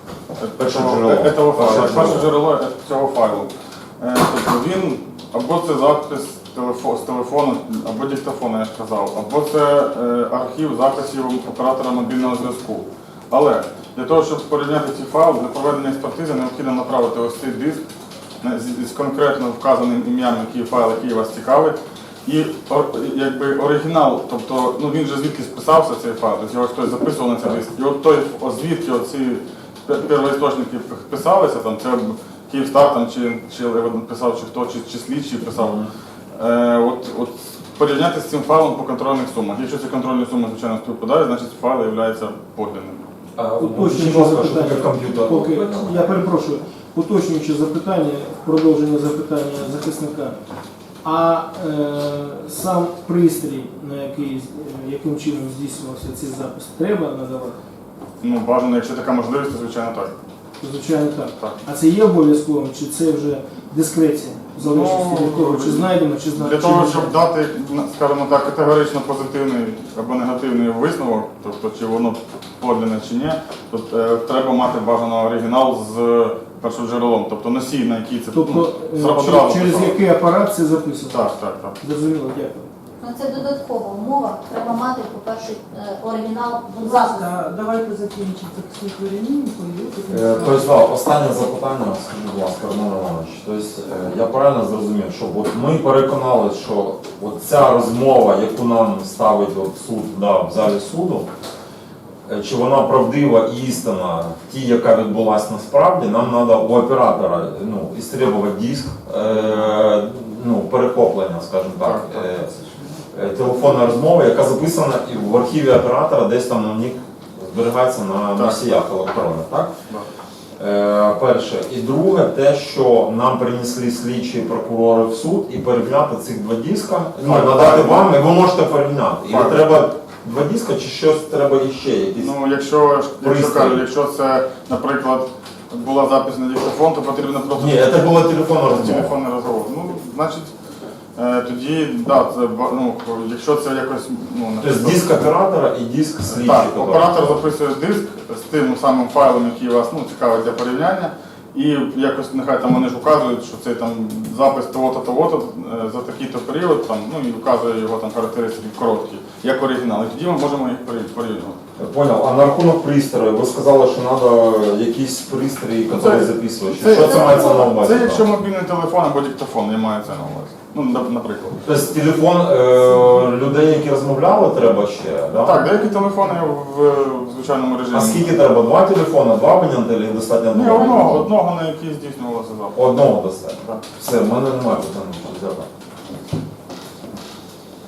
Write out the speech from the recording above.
Перше Этого- джерело. этого файлу. Перше Перше джерело. джерело цього файлу. Е, Тобто він або це запис телефо- з телефону, або диктофону, я ж казав, або це е, архів записів оператора мобільного зв'язку. Але для того, щоб порівняти ці файли, для проведення експертизи необхідно направити ось цей диск з, конкретно вказаним ім'ям, який файл, який вас цікавить. І якби оригінал, тобто ну він же звідки списався цей файл, тобто його хтось записував на цей диск. І от той, звідки оці первоісточники писалися, там це Київстар там чи, чи Левин писав, чи хто, чи, чи слідчий писав. Е, от, от порівняти з цим файлом по контрольних сумах. Якщо ці контрольні суми, звичайно, співпадають, значить файл є подлинним. Таке запитання. комп'ютер? Поки, я перепрошую, уточнююче запитання, в продовження запитання захисника. А е, сам пристрій, на який, е, яким чином здійснювався цей запис, треба надавати? Ну, бажано, якщо така можливість, то звичайно так. Звичайно так. Так. А це є обов'язковим, чи це вже дискреція? В залежності Ну, від того, чи знайдемо, чи знаємо. Для того, щоб дати, скажімо так, категорично позитивний або негативний висновок, тобто чи воно подлинне чи ні, то е, треба мати бажано оригінал з першоджерелом, тобто носій, на який це Тобто, ну, е, через, через який апарат це записано? Так, так, так. Зрозуміло, дякую. Ну, це додаткова умова. Треба мати, по-перше, е, оригінал Будь ласка, давайте закінчимо і Е, Тобто, останнє запитання, скажіть, будь ласка, Роман Іванович. Тобто, е, я правильно зрозумів, що от ми переконали, що от ця розмова, яку нам ставить от суд да, в залі суду, е, чи вона правдива і істина, ті, яка відбулася насправді, нам треба у оператора ну, істребувати диск, е, ну, перехоплення, скажімо так, Так, так. е, телефонна розмова, яка записана і в архіві оператора, десь там на них зберігається на носіях електронних, так? Е, перше. І друге, те, що нам принесли слідчі прокурори в суд і порівняти цих два диска, ну, надати вам, і ви можете порівняти. І треба два диска чи щось треба іще якісь. Ну, якщо, якщо Пристрій. кажуть, якщо це, наприклад, була запис на диктофон, то потрібно просто Ні, це була телефонна розмова. телефонний розговор. Ну, значить, е, тоді, да, це, ба- ну, якщо це якось, ну, Тобто диск оператора і диск слідчий. Так, оператор записує диск з тим самим файлом, який вас ну, цікавить для порівняння. І якось нехай там вони ж указують, що цей там запис того-то, того-то е, за такий-то період, там, ну і вказує його там характеристики короткі, як оригінал. І тоді ми можемо їх порів- порівнювати. Понял. А на рахунок пристрою, ви сказали, що треба якийсь пристрій, який Це- записує. це- Що це мається на увазі? Це якщо мобільний телефон або диктофон, я маю це на увазі. Ну, на- наприклад. Тобто телефон е, людей, які розмовляли, треба ще, да? Так, деякі телефони в, в звичайному режимі. А скільки треба? Два телефони, два абонента, чи достатньо Ні, одного? одного, одного, на який здійснювалося запис. Одного достатньо. Так. Все, в мене немає питань. Дякую.